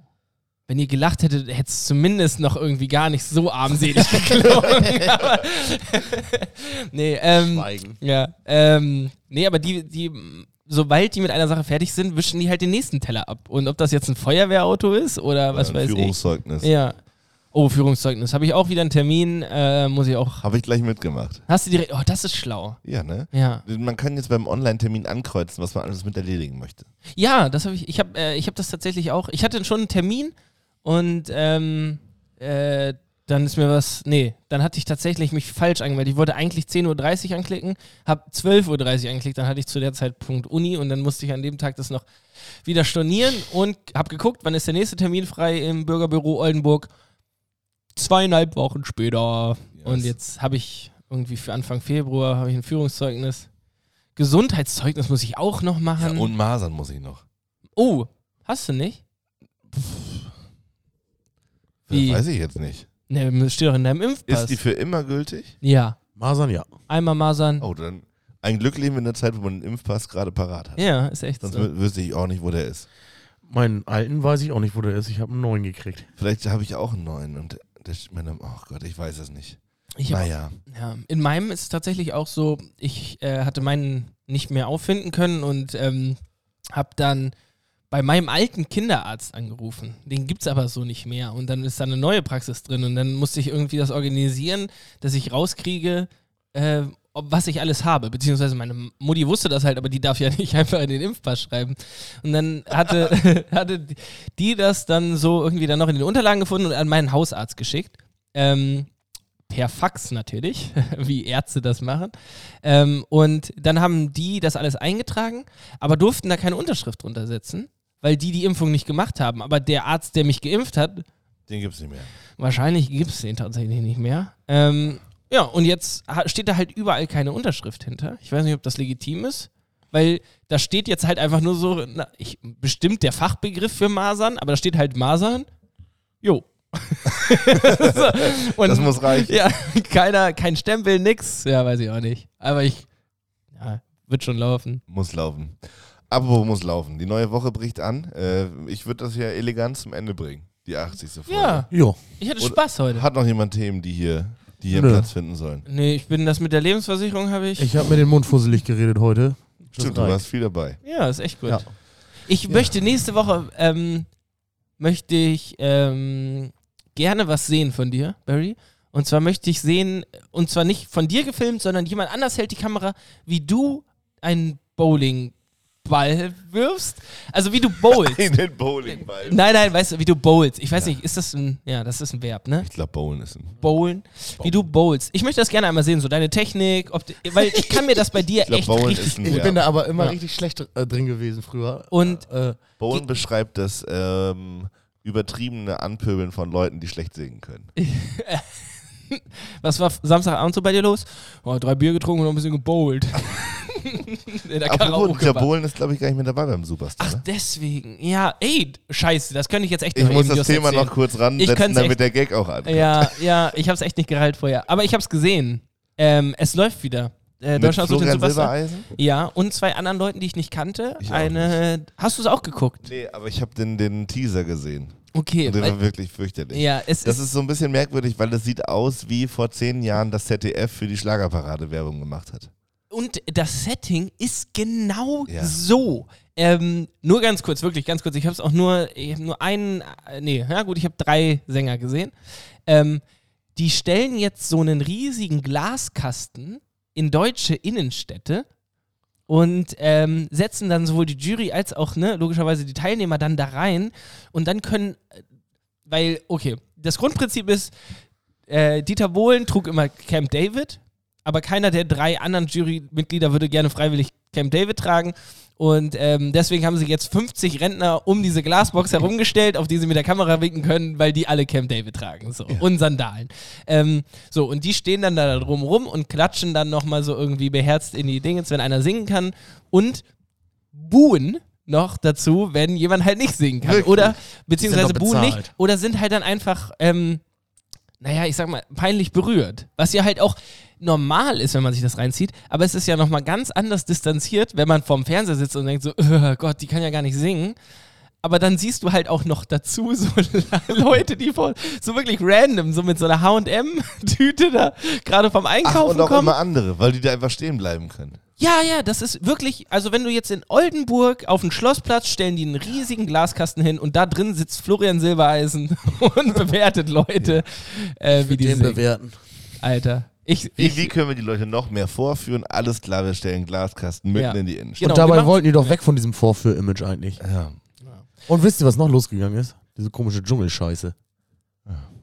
wenn ihr gelacht hättet, hätte es zumindest noch irgendwie gar nicht so armselig geklungen. aber, nee, ähm, Schweigen. ja, ähm, nee, aber die, die, sobald die mit einer Sache fertig sind, wischen die halt den nächsten Teller ab. Und ob das jetzt ein Feuerwehrauto ist oder was Ein weiß ich. Führungszeugnis. Ja. Oh, Führungszeugnis. Habe ich auch wieder einen Termin, äh, muss ich auch. Habe ich gleich mitgemacht. Hast du direkt. Oh, das ist schlau. Ja, ne? Ja. Man kann jetzt beim Online-Termin ankreuzen, was man alles mit erledigen möchte. Ja, das habe ich. Ich habe äh, ich hab das tatsächlich auch. Ich hatte schon einen Termin und ähm, äh, dann ist mir was. Nee, dann hatte ich tatsächlich mich falsch angemeldet. Ich wollte eigentlich 10.30 Uhr anklicken, habe 12.30 Uhr angeklickt, dann hatte ich zu der Zeit Punkt Uni und dann musste ich an dem Tag das noch wieder stornieren und habe geguckt, wann ist der nächste Termin frei im Bürgerbüro Oldenburg. Zweieinhalb Wochen später. Und jetzt habe ich irgendwie für Anfang Februar habe ich ein Führungszeugnis. Gesundheitszeugnis muss ich auch noch Ja, machen. und Masern muss ich noch. Oh, hast du nicht? Wie? Weiß ich jetzt nicht. Ne, das steht doch in deinem Ist Impfpass. die für immer gültig? ja, Masern, ja. einmal Masern. Oh, dann ein Glück leben wir in der Zeit, wo man einen Impfpass gerade parat hat. Ja, ist echt Sonst so. wü- wüsste ich auch nicht, wo der ist. Meinen alten weiß ich auch nicht, wo der ist. Ich habe einen neuen gekriegt. Vielleicht habe ich auch einen neuen und der steht mir dann, oh Gott, ich weiß es nicht. Ich hab, Naja, ja. In meinem ist es tatsächlich auch so, ich äh, hatte meinen nicht mehr auffinden können und ähm, habe dann bei meinem alten Kinderarzt angerufen. Den gibt es aber so nicht mehr. Und dann ist da eine neue Praxis drin. Und dann musste ich irgendwie das organisieren, dass ich rauskriege, äh, ob, was ich alles habe. Beziehungsweise meine Mutti wusste das halt, aber die darf ja nicht einfach in den Impfpass schreiben. Und dann hatte, hatte die das dann so irgendwie dann noch in den Unterlagen gefunden und an meinen Hausarzt geschickt. Ähm, per Fax natürlich, wie Ärzte das machen. Ähm, und dann haben die das alles eingetragen, aber durften da keine Unterschrift drunter setzen, weil die die Impfung nicht gemacht haben. Aber der Arzt, der mich geimpft hat, den gibt es nicht mehr. wahrscheinlich gibt es den tatsächlich nicht mehr. Ähm, ja, und jetzt ha- steht da halt überall keine Unterschrift hinter. Ich weiß nicht, ob das legitim ist. Weil da steht jetzt halt einfach nur so, na, ich, bestimmt der Fachbegriff für Masern, aber da steht halt Masern. Jo. so, und Das muss reichen. ja, keiner, kein Stempel, nix. Ja, weiß ich auch nicht. Aber ich, ja, wird schon laufen. Muss laufen. Apropos muss laufen. Die neue Woche bricht an. Äh, ich würde das ja elegant zum Ende bringen. Die 80. Folge. Ja, Jo. ich hatte Oder- Spaß heute. Hat noch jemand Themen, die hier, die hier Nö. Platz finden sollen? Nee, ich bin das mit der Lebensversicherung, habe ich. Ich habe mir den Mund fusselig geredet heute. Das Stimmt, du reicht. warst viel dabei. Ja, ist echt gut. Ja. Ich möchte nächste Woche, ähm, möchte ich ähm, gerne was sehen von dir, Barry. Und zwar möchte ich sehen, und zwar nicht von dir gefilmt, sondern jemand anders hält die Kamera, wie du einen Bowlingball wirfst. Also wie du bowlst. In den Bowlingball. Nein, nein, weißt du, wie du bowlst. Ich weiß nicht, ist das ein, ja, das ist ein Verb, ne? Ich glaube, Bowlen ist ein. Bowlen. Wie du bowlst. Ich möchte das gerne einmal sehen, so deine Technik, ob, die- weil ich kann mir das bei dir Ich glaube, echt Bowlen richtig ist ein. Ich Verb. bin da aber immer Ja. richtig schlecht äh, drin gewesen früher. Und- äh, Bowlen beschreibt das ähm, übertriebene Anpöbeln von Leuten, die schlecht singen können. Was war Samstagabend so bei dir los? Oh, drei Bier getrunken und noch ein bisschen gebowlt. In der Apropos, der Karaoke-Bar. Bowlen ist, glaube ich, gar nicht mehr dabei beim Superstar. Ach, ne? deswegen. Ja, ey, scheiße, das könnte ich jetzt echt Ich noch muss eben das just Thema erzählen. noch kurz ransetzen, könnte damit echt- der Gag auch ankommt. Ja, ja, ich hab's echt nicht gerallt vorher. Aber ich hab's gesehen. Ähm, es läuft wieder. Äh, Mit Deutschland sucht den Florian Superstar. Silbereisen? Ja, und zwei anderen Leuten, die ich nicht kannte. Ich auch Eine. Hast du es auch geguckt? Nee, aber ich habe den, den Teaser gesehen. Okay. Und der Weil, war wirklich fürchterlich. ja, es Das ist. ist so ein bisschen merkwürdig, weil das sieht aus, wie vor zehn Jahren das ZDF für die Schlagerparade Werbung gemacht hat. Und das Setting ist genau Ja. so. Ähm, nur ganz kurz, wirklich ganz kurz. Ich habe es auch nur, ich hab nur einen, äh, nee, ja gut, ich habe drei Sänger gesehen. Ähm, die stellen jetzt so einen riesigen Glaskasten in deutsche Innenstädte und ähm, setzen dann sowohl die Jury als auch ne, logischerweise die Teilnehmer dann da rein und dann können, äh, weil, okay, das Grundprinzip ist, äh, Dieter Bohlen trug immer Camp David, aber keiner der drei anderen Jurymitglieder würde gerne freiwillig Camp David tragen. Und ähm, deswegen haben sie jetzt 50 Rentner um diese Glasbox herumgestellt, auf die sie mit der Kamera winken können, weil die alle Camp David tragen. So. Und Sandalen. Ähm, so, und die stehen dann da drum rum und klatschen dann nochmal so irgendwie beherzt in die Dinge, wenn einer singen kann. Und buhen noch dazu, wenn jemand halt nicht singen kann. Wirklich? Oder beziehungsweise doch buhen bezahlt. nicht. Oder sind halt dann einfach, ähm, naja, ich sag mal, peinlich berührt. Was ja halt auch, normal ist, wenn man sich das reinzieht, aber es ist ja nochmal ganz anders distanziert, wenn man vorm Fernseher sitzt und denkt so, oh Gott, die kann ja gar nicht singen. Aber dann siehst du halt auch noch dazu so Leute, die vor, so wirklich random, so mit so einer H&M-Tüte da gerade vom Ach, Einkaufen und auch kommen. immer andere, weil die da einfach stehen bleiben können. Ja, ja, das ist wirklich, also wenn du jetzt in Oldenburg auf den Schlossplatz stellen die einen riesigen Glaskasten hin und da drin sitzt Florian Silbereisen und bewertet Leute, äh, wie die Den singen. bewerten. Alter. Ich, Wie, ich, wie können wir die Leute noch mehr vorführen? Alles klar, wir stellen Glaskasten mitten Ja. in die Innenstadt. Genau, und dabei genau. wollten die doch weg von diesem Vorführ-Image eigentlich. Ja. Und wisst ihr, was noch losgegangen ist? Diese komische Dschungelscheiße.